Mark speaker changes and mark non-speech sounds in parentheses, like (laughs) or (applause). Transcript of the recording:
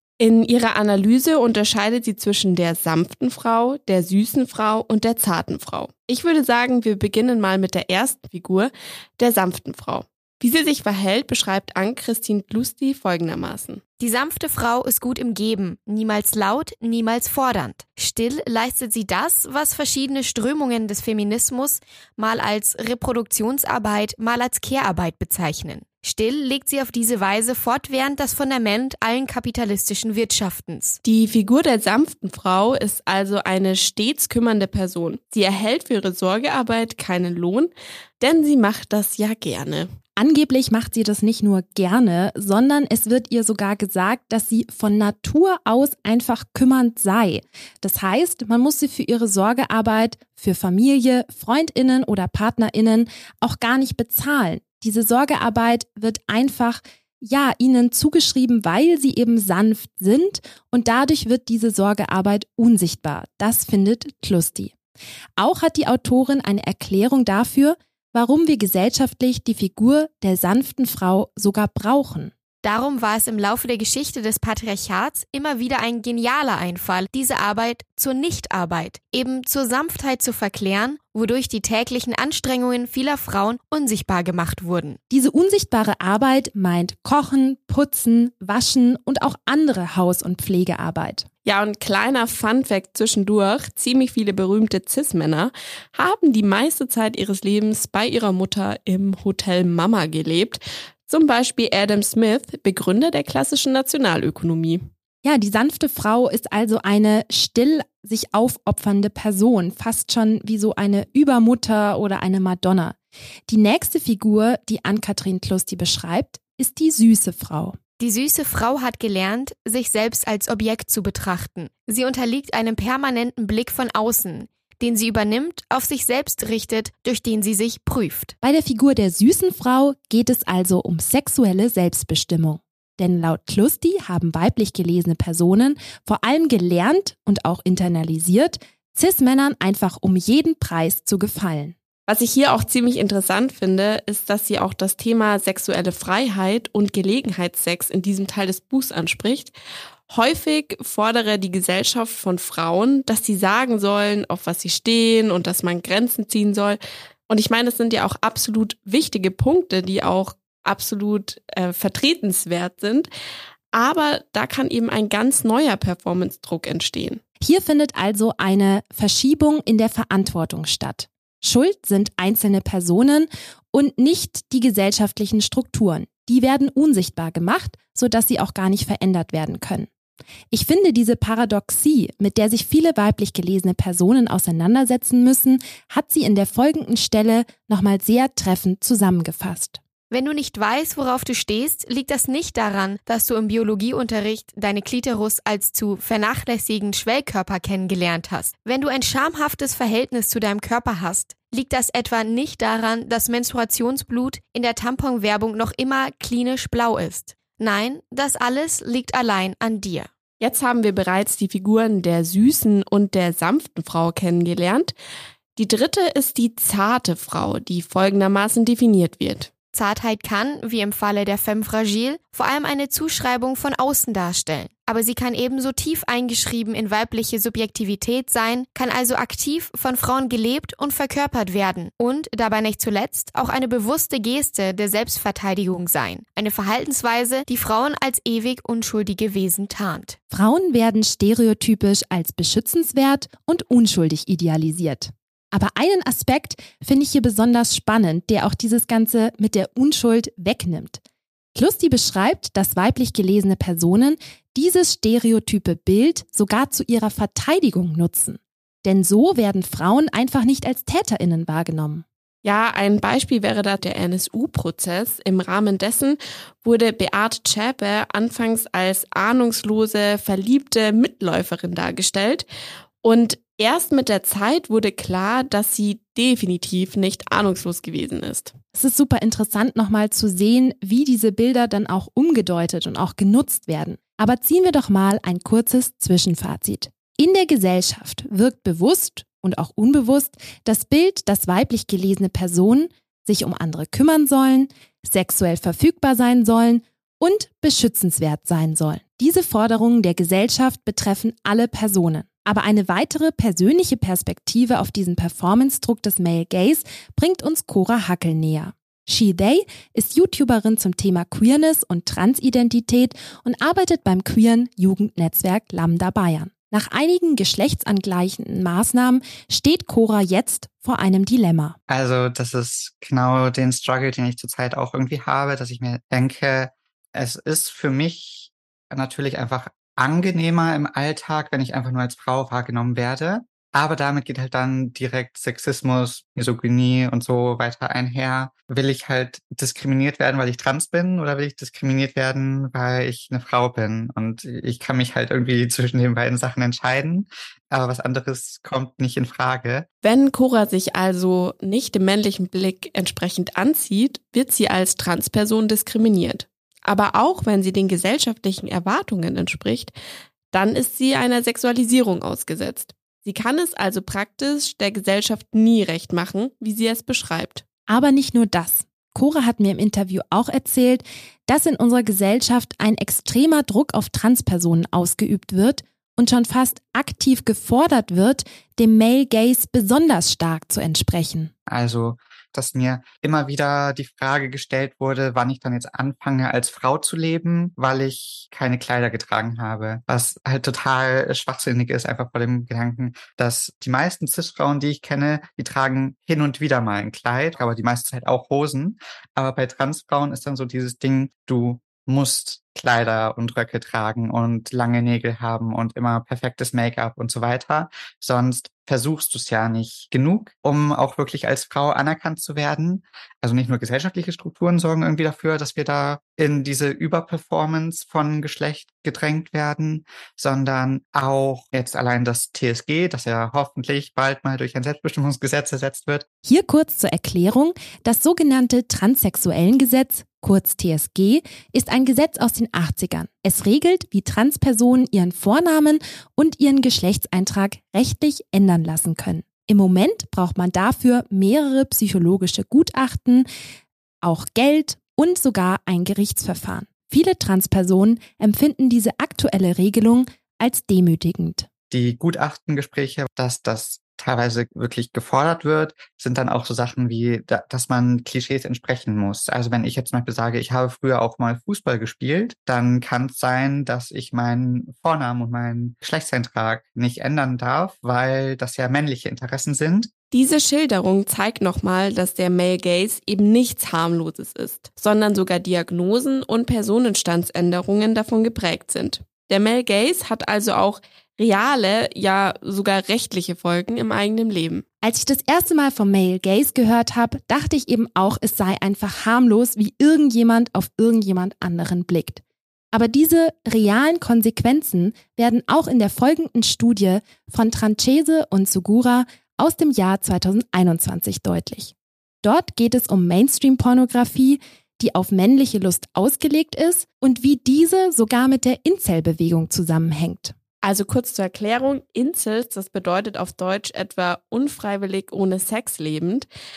Speaker 1: In ihrer Analyse unterscheidet sie zwischen der sanften Frau, der süßen Frau und der zarten Frau. Ich würde sagen, wir beginnen mal mit der ersten Figur, der sanften Frau. Wie sie sich verhält, beschreibt Ann-Christine Glusti folgendermaßen.
Speaker 2: Die sanfte Frau ist gut im Geben, niemals laut, niemals fordernd. Still leistet sie das, was verschiedene Strömungen des Feminismus mal als Reproduktionsarbeit, mal als Kehrarbeit bezeichnen. Still legt sie auf diese Weise fortwährend das Fundament allen kapitalistischen Wirtschaftens.
Speaker 1: Die Figur der sanften Frau ist also eine stets kümmernde Person. Sie erhält für ihre Sorgearbeit keinen Lohn, denn sie macht das ja gerne.
Speaker 3: Angeblich macht sie das nicht nur gerne, sondern es wird ihr sogar gesagt, dass sie von Natur aus einfach kümmernd sei. Das heißt, man muss sie für ihre Sorgearbeit für Familie, Freundinnen oder Partnerinnen auch gar nicht bezahlen. Diese Sorgearbeit wird einfach ja, ihnen zugeschrieben, weil sie eben sanft sind und dadurch wird diese Sorgearbeit unsichtbar. Das findet Klusti. Auch hat die Autorin eine Erklärung dafür, warum wir gesellschaftlich die Figur der sanften Frau sogar brauchen.
Speaker 2: Darum war es im Laufe der Geschichte des Patriarchats immer wieder ein genialer Einfall, diese Arbeit zur Nichtarbeit, eben zur Sanftheit zu verklären, wodurch die täglichen Anstrengungen vieler Frauen unsichtbar gemacht wurden.
Speaker 3: Diese unsichtbare Arbeit meint Kochen, Putzen, Waschen und auch andere Haus- und Pflegearbeit.
Speaker 1: Ja, und kleiner Funfact zwischendurch, ziemlich viele berühmte Cis-Männer haben die meiste Zeit ihres Lebens bei ihrer Mutter im Hotel Mama gelebt. Zum Beispiel Adam Smith, Begründer der klassischen Nationalökonomie.
Speaker 3: Ja, die sanfte Frau ist also eine still sich aufopfernde Person, fast schon wie so eine Übermutter oder eine Madonna. Die nächste Figur, die Ann-Kathrin Klusti beschreibt, ist die süße Frau.
Speaker 2: Die süße Frau hat gelernt, sich selbst als Objekt zu betrachten. Sie unterliegt einem permanenten Blick von außen, den sie übernimmt, auf sich selbst richtet, durch den sie sich prüft.
Speaker 3: Bei der Figur der süßen Frau geht es also um sexuelle Selbstbestimmung. Denn laut Klusti haben weiblich gelesene Personen vor allem gelernt und auch internalisiert, Cis-Männern einfach um jeden Preis zu gefallen.
Speaker 1: Was ich hier auch ziemlich interessant finde, ist, dass sie auch das Thema sexuelle Freiheit und Gelegenheitssex in diesem Teil des Buchs anspricht Häufig fordere die Gesellschaft von Frauen, dass sie sagen sollen, auf was sie stehen und dass man Grenzen ziehen soll. Und ich meine, das sind ja auch absolut wichtige Punkte, die auch absolut äh, vertretenswert sind. Aber da kann eben ein ganz neuer Performance-Druck entstehen.
Speaker 3: Hier findet also eine Verschiebung in der Verantwortung statt. Schuld sind einzelne Personen und nicht die gesellschaftlichen Strukturen. Die werden unsichtbar gemacht, sodass sie auch gar nicht verändert werden können. Ich finde diese Paradoxie, mit der sich viele weiblich gelesene Personen auseinandersetzen müssen, hat sie in der folgenden Stelle nochmal sehr treffend zusammengefasst.
Speaker 2: Wenn du nicht weißt, worauf du stehst, liegt das nicht daran, dass du im Biologieunterricht deine Klitoris als zu vernachlässigen Schwellkörper kennengelernt hast. Wenn du ein schamhaftes Verhältnis zu deinem Körper hast, liegt das etwa nicht daran, dass Menstruationsblut in der Tamponwerbung noch immer klinisch blau ist. Nein, das alles liegt allein an dir.
Speaker 1: Jetzt haben wir bereits die Figuren der süßen und der sanften Frau kennengelernt. Die dritte ist die zarte Frau, die folgendermaßen definiert wird.
Speaker 2: Zartheit kann, wie im Falle der Femme Fragile, vor allem eine Zuschreibung von außen darstellen. Aber sie kann ebenso tief eingeschrieben in weibliche Subjektivität sein, kann also aktiv von Frauen gelebt und verkörpert werden und dabei nicht zuletzt auch eine bewusste Geste der Selbstverteidigung sein. Eine Verhaltensweise, die Frauen als ewig unschuldige Wesen tarnt.
Speaker 3: Frauen werden stereotypisch als beschützenswert und unschuldig idealisiert. Aber einen Aspekt finde ich hier besonders spannend, der auch dieses Ganze mit der Unschuld wegnimmt. Klusti beschreibt, dass weiblich gelesene Personen dieses stereotype Bild sogar zu ihrer Verteidigung nutzen. Denn so werden Frauen einfach nicht als Täterinnen wahrgenommen.
Speaker 1: Ja, ein Beispiel wäre da der NSU-Prozess. Im Rahmen dessen wurde Beate Zschäpe anfangs als ahnungslose, verliebte Mitläuferin dargestellt. Und Erst mit der Zeit wurde klar, dass sie definitiv nicht ahnungslos gewesen ist.
Speaker 3: Es ist super interessant nochmal zu sehen, wie diese Bilder dann auch umgedeutet und auch genutzt werden. Aber ziehen wir doch mal ein kurzes Zwischenfazit. In der Gesellschaft wirkt bewusst und auch unbewusst das Bild, dass weiblich gelesene Personen sich um andere kümmern sollen, sexuell verfügbar sein sollen und beschützenswert sein sollen. Diese Forderungen der Gesellschaft betreffen alle Personen. Aber eine weitere persönliche Perspektive auf diesen Performance-Druck des Male Gaze bringt uns Cora Hackel näher. She They ist YouTuberin zum Thema Queerness und Transidentität und arbeitet beim queeren Jugendnetzwerk Lambda Bayern. Nach einigen geschlechtsangleichenden Maßnahmen steht Cora jetzt vor einem Dilemma.
Speaker 4: Also das ist genau den Struggle, den ich zurzeit auch irgendwie habe, dass ich mir denke, es ist für mich natürlich einfach angenehmer im Alltag, wenn ich einfach nur als Frau wahrgenommen werde. Aber damit geht halt dann direkt Sexismus, Misogynie und so weiter einher. Will ich halt diskriminiert werden, weil ich trans bin oder will ich diskriminiert werden, weil ich eine Frau bin? Und ich kann mich halt irgendwie (laughs) zwischen den beiden Sachen entscheiden. Aber was anderes kommt nicht in Frage.
Speaker 1: Wenn Cora sich also nicht dem männlichen Blick entsprechend anzieht, wird sie als Transperson diskriminiert. Aber auch wenn sie den gesellschaftlichen Erwartungen entspricht, dann ist sie einer Sexualisierung ausgesetzt. Sie kann es also praktisch der Gesellschaft nie recht machen, wie sie es beschreibt.
Speaker 3: Aber nicht nur das. Cora hat mir im Interview auch erzählt, dass in unserer Gesellschaft ein extremer Druck auf Transpersonen ausgeübt wird und schon fast aktiv gefordert wird, dem Male Gaze besonders stark zu entsprechen.
Speaker 4: Also dass mir immer wieder die Frage gestellt wurde, wann ich dann jetzt anfange, als Frau zu leben, weil ich keine Kleider getragen habe. Was halt total schwachsinnig ist, einfach vor dem Gedanken, dass die meisten Cis-Frauen, die ich kenne, die tragen hin und wieder mal ein Kleid, aber die meiste Zeit auch Hosen. Aber bei Transfrauen ist dann so dieses Ding, du musst Kleider und Röcke tragen und lange Nägel haben und immer perfektes Make-up und so weiter. Sonst versuchst du es ja nicht genug, um auch wirklich als Frau anerkannt zu werden. Also nicht nur gesellschaftliche Strukturen sorgen irgendwie dafür, dass wir da in diese Überperformance von Geschlecht gedrängt werden, sondern auch jetzt allein das TSG, das ja hoffentlich bald mal durch ein Selbstbestimmungsgesetz ersetzt wird.
Speaker 3: Hier kurz zur Erklärung. Das sogenannte Transsexuellengesetz kurz TSG, ist ein Gesetz aus den 80ern. Es regelt, wie Transpersonen ihren Vornamen und ihren Geschlechtseintrag rechtlich ändern lassen können. Im Moment braucht man dafür mehrere psychologische Gutachten, auch Geld und sogar ein Gerichtsverfahren. Viele Transpersonen empfinden diese aktuelle Regelung als demütigend.
Speaker 4: Die Gutachtengespräche, dass das teilweise wirklich gefordert wird, sind dann auch so Sachen wie, dass man Klischees entsprechen muss. Also wenn ich jetzt zum Beispiel sage, ich habe früher auch mal Fußball gespielt, dann kann es sein, dass ich meinen Vornamen und meinen Geschlechtseintrag nicht ändern darf, weil das ja männliche Interessen sind.
Speaker 1: Diese Schilderung zeigt nochmal, dass der Male Gaze eben nichts harmloses ist, sondern sogar Diagnosen und Personenstandsänderungen davon geprägt sind. Der Male Gaze hat also auch reale, ja sogar rechtliche Folgen im eigenen Leben.
Speaker 3: Als ich das erste Mal vom Male Gaze gehört habe, dachte ich eben auch, es sei einfach harmlos, wie irgendjemand auf irgendjemand anderen blickt. Aber diese realen Konsequenzen werden auch in der folgenden Studie von Tranchese und Sugura aus dem Jahr 2021 deutlich. Dort geht es um Mainstream-Pornografie, die auf männliche Lust ausgelegt ist und wie diese sogar mit der Incel-Bewegung zusammenhängt.
Speaker 1: Also kurz zur Erklärung, Incels, das bedeutet auf Deutsch etwa unfreiwillig ohne Sex lebend.